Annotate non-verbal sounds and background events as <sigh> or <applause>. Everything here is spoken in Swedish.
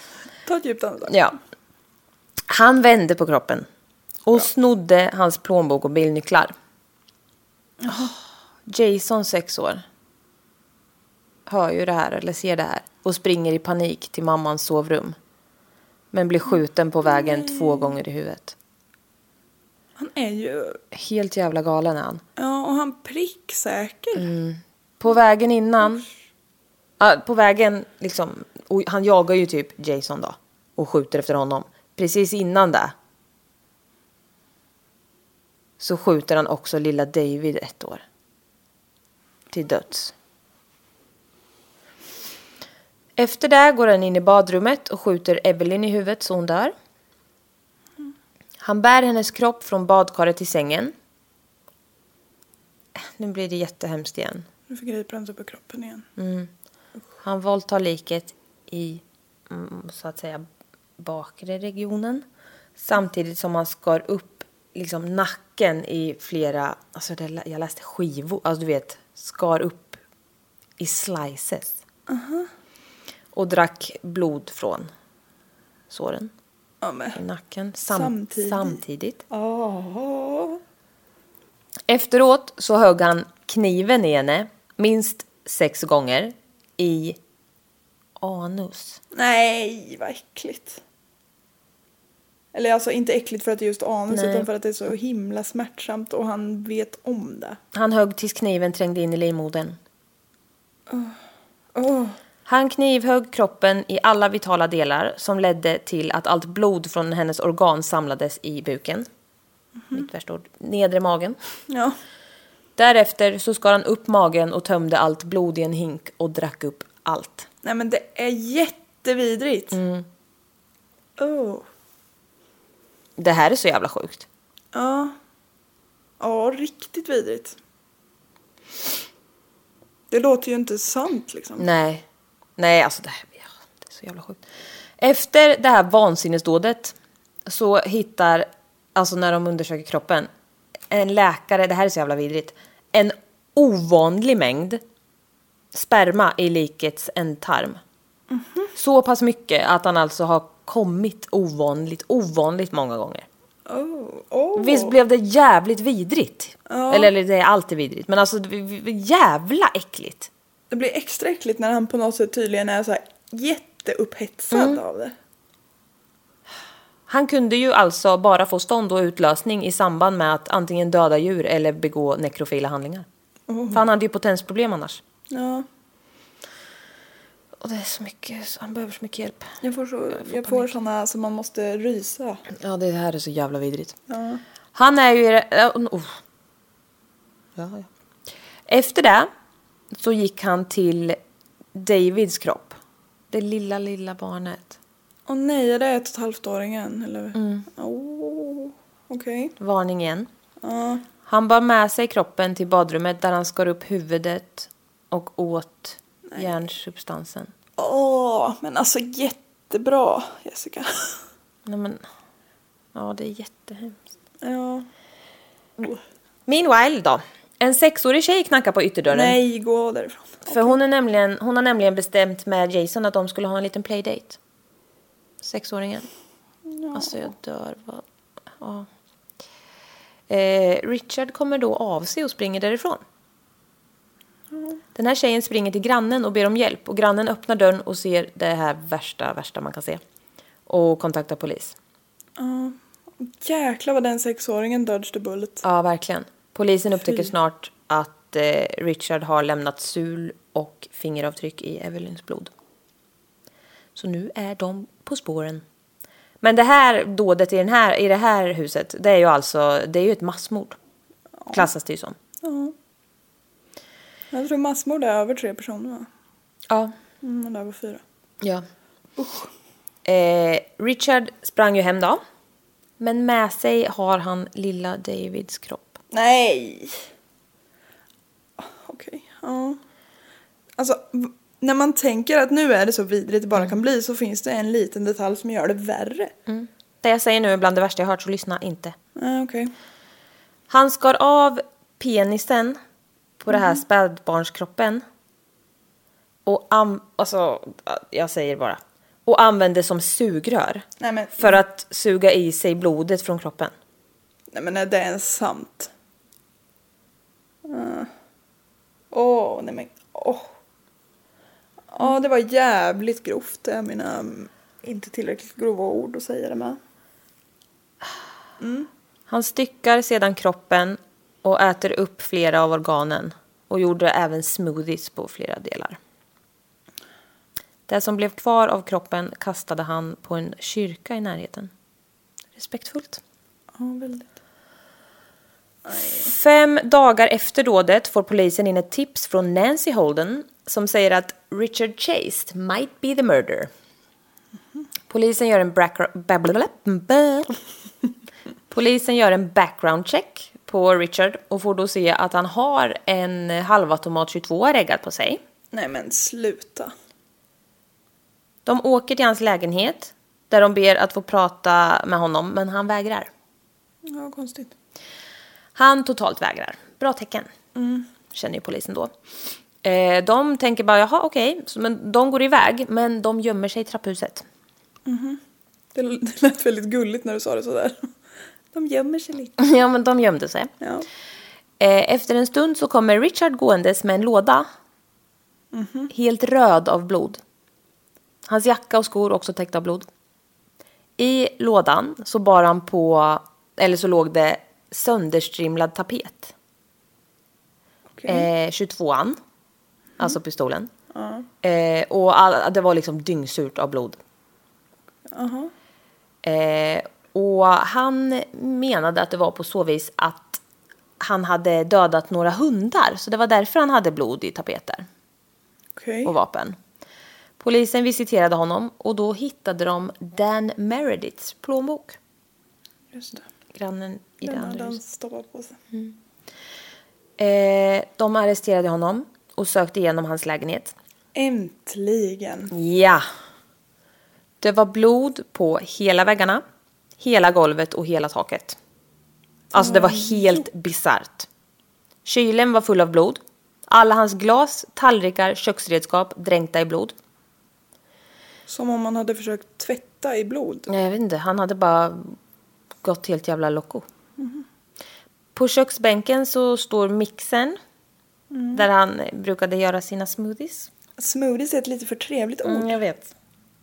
Ta ett djupt andetag. Ja. Han vände på kroppen och snodde hans plånbok och bilnycklar. Jason, sex år, hör ju det här eller ser det här och springer i panik till mammans sovrum. Men blir skjuten på vägen två gånger i huvudet. Han är ju, Helt jävla galen är han. ja och han pricksäker. Mm. På vägen innan, ja, på vägen liksom, och han jagar ju typ Jason då och skjuter efter honom. Precis innan det så skjuter han också lilla David ett år till döds. Efter det går han in i badrummet och skjuter Evelyn i huvudet så hon dör. Han bär hennes kropp från badkaret till sängen. Nu blir det jättehemskt igen. Nu förgriper han sig på kroppen igen. Mm. Han våldtar liket i, mm, så att säga, bakre regionen. Samtidigt som han skar upp liksom, nacken i flera, alltså det, jag läste skivor, alltså du vet, skar upp i slices. Och drack blod från såren Ja, men. i nacken. Sam- Samtidigt. samtidigt. Åh. Efteråt så högg han kniven i henne minst sex gånger i anus. Nej, vad äckligt. Eller alltså inte äckligt för att det är just anus Nej. utan för att det är så himla smärtsamt och han vet om det. Han högg tills kniven trängde in i livmodern. Åh. Han knivhögg kroppen i alla vitala delar som ledde till att allt blod från hennes organ samlades i buken. Mhm. Mitt värsta ord. Nedre magen. Ja. Därefter så skar han upp magen och tömde allt blod i en hink och drack upp allt. Nej men det är jättevidrigt. Mm. Oh. Det här är så jävla sjukt. Ja. Ja, riktigt vidrigt. Det låter ju inte sant liksom. Nej. Nej, alltså det här ja, det är så jävla sjukt. Efter det här vansinnesdådet så hittar, alltså när de undersöker kroppen, en läkare, det här är så jävla vidrigt, en ovanlig mängd sperma i likets ändtarm. Så pass mycket att han alltså har kommit ovanligt, ovanligt många gånger. Oh. Oh. Visst blev det jävligt vidrigt? Eller, eller det är alltid vidrigt, men alltså det- det- det- jävla äckligt. Det blir extra äckligt när han på något sätt tydligen är så här jätteupphetsad av det. Han kunde ju alltså bara få stånd och utlösning i samband med att antingen döda djur eller begå nekrofila handlingar. För han hade ju potensproblem annars. Ja. Och det är så mycket, så han behöver så mycket hjälp. Jag får, så, jag får såna som man måste rysa. Ja, det här är så jävla vidrigt. Han är ju... i det- ja, oh. Ja, ja. Efter det så gick han till Davids kropp. Det lilla, lilla barnet. Åh nej, är det ett och ett halvt-åringen? Eller? Mm. Oh, Okej. Varning igen. Ja. Han bar med sig kroppen till badrummet där han skar upp huvudet och åt järnsubstansen. Åh, men alltså jättebra Jessica. <laughs> Nej men... Ja, det är jättehemskt. Ja. Meanwhile då. En sexårig tjej knackar på ytterdörren. Nej, gå därifrån. För hon, är nämligen, hon har nämligen bestämt med Jason att de skulle ha en liten playdate. Sexåringen. Alltså jag dör. Vad... Ja. Eh, Richard kommer då av sig och springer därifrån. Den här tjejen springer till grannen och ber om hjälp. Och grannen öppnar dörren och ser det här värsta, värsta man kan se. Och kontaktar polis. Jäklar vad den sexåringen dodged the bullet. Ja, verkligen. Polisen upptäcker Fy. snart att eh, Richard har lämnat sul och fingeravtryck i Evelyns blod. Så nu är de på spåren. Men det här dådet i, den här, i det här huset, det är ju alltså det är ju ett massmord. Klassas det ju som. Ja. Jag tror massmord är över tre personer va? Ja. Mm, och det här var fyra. Ja. Eh, Richard sprang ju hem då. Men med sig har han lilla Davids kropp. Nej! Okej, ja. Alltså, v- när man tänker att nu är det så vidrigt det bara kan bli så finns det en liten detalj som gör det värre. Det jag säger nu är bland det värsta jag hört, så lyssna inte. Ja, Ah, okej. Han skar av penisen på det här spädbarnskroppen. Och am- alltså, jag säger bara. Och använde som sugrör. Nej, men- För att suga i sig blodet från kroppen. Nej men är det ens sant? Ah. Åh, nej men åh. Ja, det var jävligt grovt. Det är mina mm, inte tillräckligt grova ord att säga det med. Han styckar sedan kroppen och äter upp flera av organen och gjorde även smoothies på flera delar. Det som blev kvar av kroppen kastade han på en kyrka i närheten. Respektfullt. Ja, väldigt. Fem dagar efter dådet får polisen in ett tips från Nancy Holden som säger att Richard Chase might be the murderer. Polisen gör en brack- blablabla- bla- <laughs> Polisen gör en background check på Richard och får då se att han har en halvautomat 22 reggad på sig. Nej men sluta. De åker till hans lägenhet där de ber att få prata med honom men han vägrar. Ja, konstigt. Han totalt vägrar. Bra tecken. Känner ju polisen då. Eh, de tänker bara, jaha okej. Så, Men de går iväg, men de gömmer sig i trapphuset. Det, l- <laughs> det lät väldigt gulligt när du sa det sådär. De gömmer sig lite. <laughs> ja, men de gömde sig. Ja. Eh, efter en stund så kommer Richard gåendes med en låda. Helt röd av blod. Hans jacka och skor också täckta av blod. I lådan så bar han på, eller så låg det sönderstrimlad tapet. Okej. Eh, 22an. Alltså pistolen. Eh, och all, det var liksom dyngsurt av blod. Jaha. Eh, och han menade att det var på så vis att han hade dödat några hundar. Så det var därför han hade blod i tapeter Okej. och vapen. Polisen visiterade honom och då hittade de Dan Merediths plånbok. Just det. Grannen i det Den hade andra han huset. stoppat på sig. Eh, de arresterade honom och sökte igenom hans lägenhet. Äntligen. Ja. Det var blod på hela väggarna, hela golvet och hela taket. Alltså det var helt bisarrt. Kylen var full av blod. Alla hans glas, tallrikar, köksredskap dränkta i blod. Som om man hade försökt tvätta i blod. Nej, jag vet inte. Han hade bara gått helt jävla loco. På köksbänken så står mixen. Där han brukade göra sina smoothies. Smoothies är ett lite för trevligt ord. jag vet.